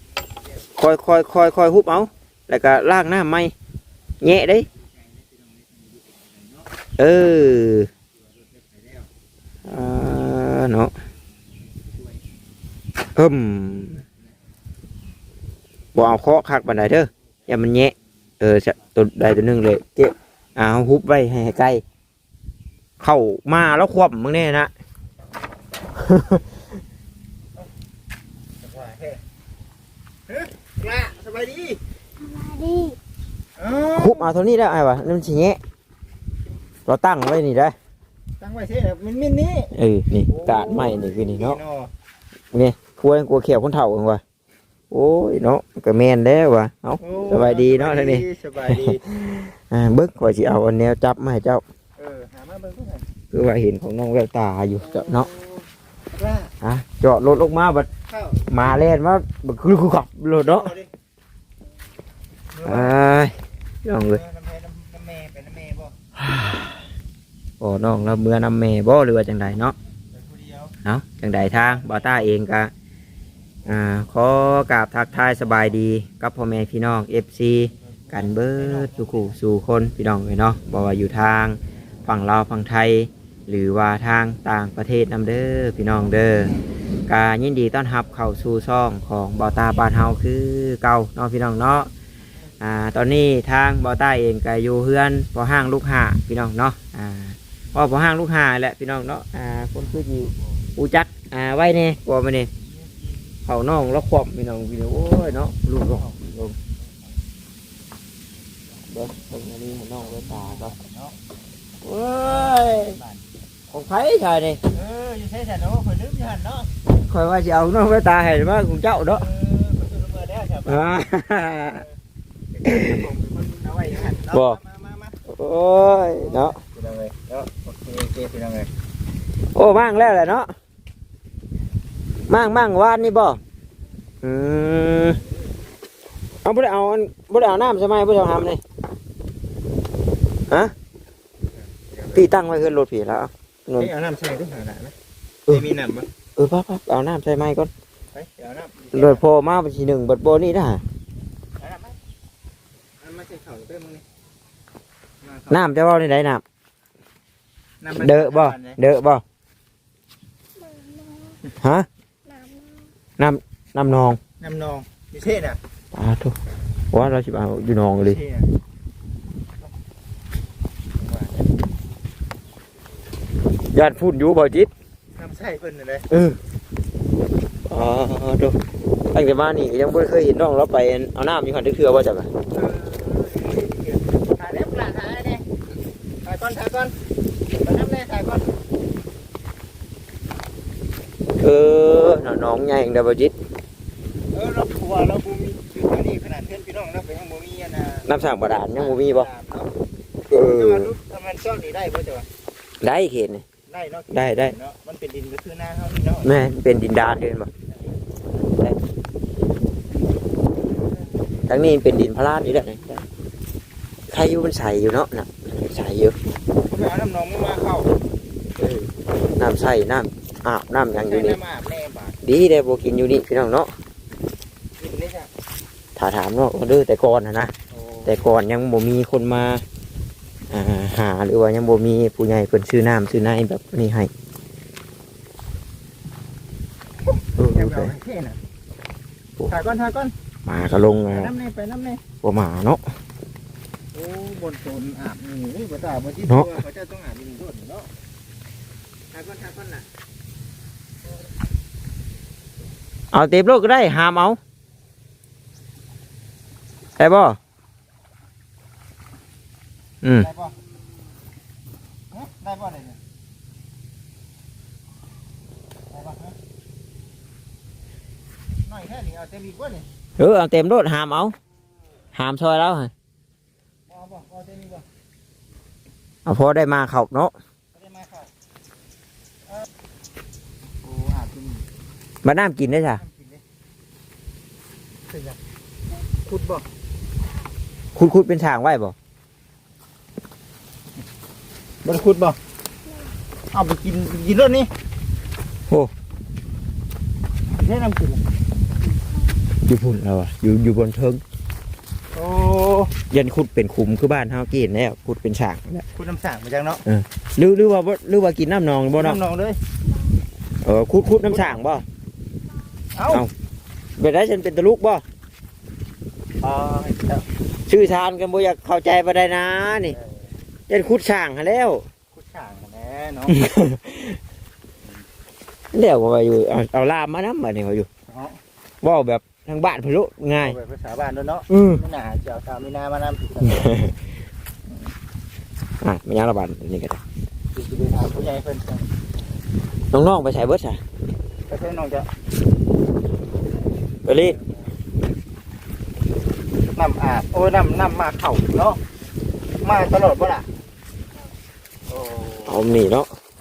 คอยคอยคอยคอยฮุบเอาแล้วก็ลางหน้าไม่แงะเด้เออ เนาะเอิ่มบ่เอาเคาะคักบันไดเด้ออย่ามันแงะเออจะตัวใดตัวหนึ่งเลยเจ๊เอาฮุบไว้ให้ใกล้เข้ามาแล้วควบมึงแน่นะกล้าสบายดีดีฮุบเอาเท่านี้ได้ไอ้วะนั่นมันสิแงะเราตั้งไว้นี่ได้ ตั้งไว้เท่แบบมินๆนี่เออนี่กาดไม้นี่คือนี่เนาะนี่กลัวกลัวเขียวคนเฒ่าเองวะโอ้ยเนาะก็แม่นแล้ววะเอาโอ้สบายดีเนาะท่านนี่สบายดีอ่าเบิ้งข่อยสิเอาอันแนวจับมาให้เจ้าเออหามาเบิ่งดูหน่อยคือว่าเห็นของน้องแววตาอยู่เจ้าเนาะกล้าอะเจาะรถลงมาบัดเข้ามาแล่นมาบัดคือคือขับรถเนาะเอาดิอ้ายน้องเลย น้ำแม่น้ำน้ำแม่เป็นน้ำแม่บ่ โอ้น้องเราเมื่อนำแม่บ่หรือว่าจังใดเนาะเนาะจังใดทางบ่าวต้าเองก็อ่าขอกราบทักทายสบายดีกับพ่อแม่พี่น้อง FC กันเบิดสู่คู่สู่คนพี่น้องเลยเนาะบ่ว่าอยู่ทางฝั่งลาวฝั่งไทย หรือว่าทางต่างประเทศนำเด้อพี่น้องเด้อกายินดีต้อนรับเข้าสู่ซ่องของบอตาบ้านเฮาคือเก่าเนาะพี่น้องเนาะอ่าตอนนี้ทางบอตาเองก็อยู่เฮือนพอห้างลูกหาพี่น้องเนาะอ่า พอพอห้างลูกห่าแหละพี่น้องเนาะอ่าคนคืออยู่อูจักอ่าไว้เนี่ยกลัวมาเนี่ยเขาน้องแล้วควบพี่น้องพี่น้องโอ้ยเนาะลูกลงลงเบิ้งเบิ้งอันนี้ให้น้องไว้ตาก็โอ้ยของไผ่ชายนี่เอออยู่ใช่แต่เนาะข่อยลืมอยู่หั่นเนาะคอยว่าจะเอาน้องไว้ตาให้มาของเจ้าเนาะเออข่อยลืมเบอร์แล้วครับอ่าผมเอาไว้อยู่หั่นเนาะบ่มามามาโอ้ยเนาะ พี่น้องเอ้ยเนาะโอเคโอเคพี่น้องเอ้ยโอ้มั่งแล้วแหละเนาะมั่งมั่งวานนี่บ่อืมเอาบ่ได้เอาอันบ่ได้เอาน้ำใช่ไหมบ่ได้เอาทำนี่ฮะพี่ตั้งไว้ขึ้นรถผีแล้วเอานนเฮ้ยเอาน้ำใส่ด้วยหาหน่อยนะเออไม่มีน้ำปะเออปั๊บปั๊บเอาน้ำใส่ไม้ก่อนไปเอาน้ำรถโพมาบัญชีหนึ่งบัดโบนี่นะเอาน้ำมาเอามาใส่เข่าเพิ่มมึงนี่มาเข้าน้ำจะว่าในไหนน้น้ำมาำ เดอะบ่น้ำมาเดอะบ่ฮะน้น้ำนองน้ำนองอยู่เท่น่ะปาทุว่าเราสิเอาอยู่นองเลยเท่น่ะญาติพูดอยู่บ่จิตน้ำใส่เพิ่นน่ะเลยเอออ๋อดูตั้งแต่มานี่ก็ยังบ่เคยเห็นน้องเราไปเอาน้ำอยู่หันเทื่อๆบ่จักอะถ่ายเล็บละถ่ายได้ถ่ายก่อนถ่ายก่อนไปน้ำแน่ถ่ายก่อน เออน่ะน้องใหญ่เด้อบ่จิตเออเราผัวเราบ่มีคือตอนนี้ขนาดเพื่อนพี่น้องเราไปยังบ่มีอะนะน้ำสร้างบาดาลยังบ่มีบ่เนาะเออทำมันซ่อนนี่ได้บ่จ้ะได้เห็นนี่ได้เนาะได้ได้เนาะมันเป็นดินก็คือหน้าเฮานี่เนาะแม่นเป็นดินดานเด้บ่ได้ทั้งนี้เป็นดินพระราชนี่แหละใครอยู่มันใสอยู่เนาะน่ะใสอยู่เขาไปเอาน้ำหนองมาเข้าเออน้ำใสน้ำ อาบน้ำหยังอใส่ยู่นี่น้ำอาบแน่บาดดีได้บ่กินอยู่นี่พี่น้องเนาะกินได้จ้ะถ้าถามเนาะเด้อแต่ก่อนนะนะโอ้แต่ก่อนยังบ่มีคนมาอ่าหาหรือว่ายังบ่มีผู้ใหญ่เพิ่นซื้อน้ำซื้อน้ำแบบนี้ให้เออแก้วไปเอาเท่น่ะถ่ายก่อนถ่ายก่อนมาก็ลงไปอะน้ำแน่ไปน้ำแน่บ่มาเนาะโอ้บนโซนอาบนี่นี่บ่ตาบ่ที่เนาะตัวเขาจะต้องอาบนี่ด้วยเนาะถ่ายก่อนถ่ายก่อนน่ะ เอาเต็มโลกก็ได้หามเอาได้บ่อืมได้ป่ะได้ป่ะได้เนี่ยได้ป่ะฮะหน่อยแค่นี้เอาเต็มอีกว่านี่เออเอาเต็มโลดหามเอาหามซอยแล้วฮะเอาป่ะเอาเต็มอีกป่ะเอาพอได้มาเข้าเนาะ ไม่ได้มาค่ะเออโอ้อาบกิน มาน้ำกินได้จ้ะน้ำกินเลยถึงจะขุดบ่คุดคุดเป็นช่างไว้บ่บ่ได้ขุดบ่เอาไปกินกินรถนี่โอ้แค่น้ำกินอยู่พุ่นแล้วอะอยู่อยู่บนเทิงโอ้ยันขุดเป็นขุมคือบ้านเฮากินแล้วขุดเป็นช่างแล้วขุดน้ำสั่งมาจังเนาะหรือหรือว่าบ่หรือว่ากินน้ำนองบ่เนาะน้ำนองเลยเออขุดขุดน้ำช่างบ่ เอ้าเอาเป็นได้ฉันเป็นตะลุกบ่อ๋อชื่อทานกันบ่อยากเข้าใจบ่ได้นะนี่ยันขุดช่างหั้นแล้วขุดสั่งแน่เนาะแล้วก็ว่าอยู่เอาเอาลามมานํบัดนี้ว่าอยู่เนาะเว้าแบบทางบ้านเพิ่นรู้ง่ายเอาไปภาษาบ้านด้วยเนาะอือไม่น่าเจ้าสาวไม่น่ามานำติดอะมันยังระบาดนี่ก็ได้ติดไปถามผู้ใหญ่เพิ่นน้องๆไปใช้เบิดซะไปเพิ่นน้องจะ ไปรีดนำอาบโอ้ยนำนำมาเข่าเนาะมาตลอดบ่ล่ะโอ้เอานี่เนาะ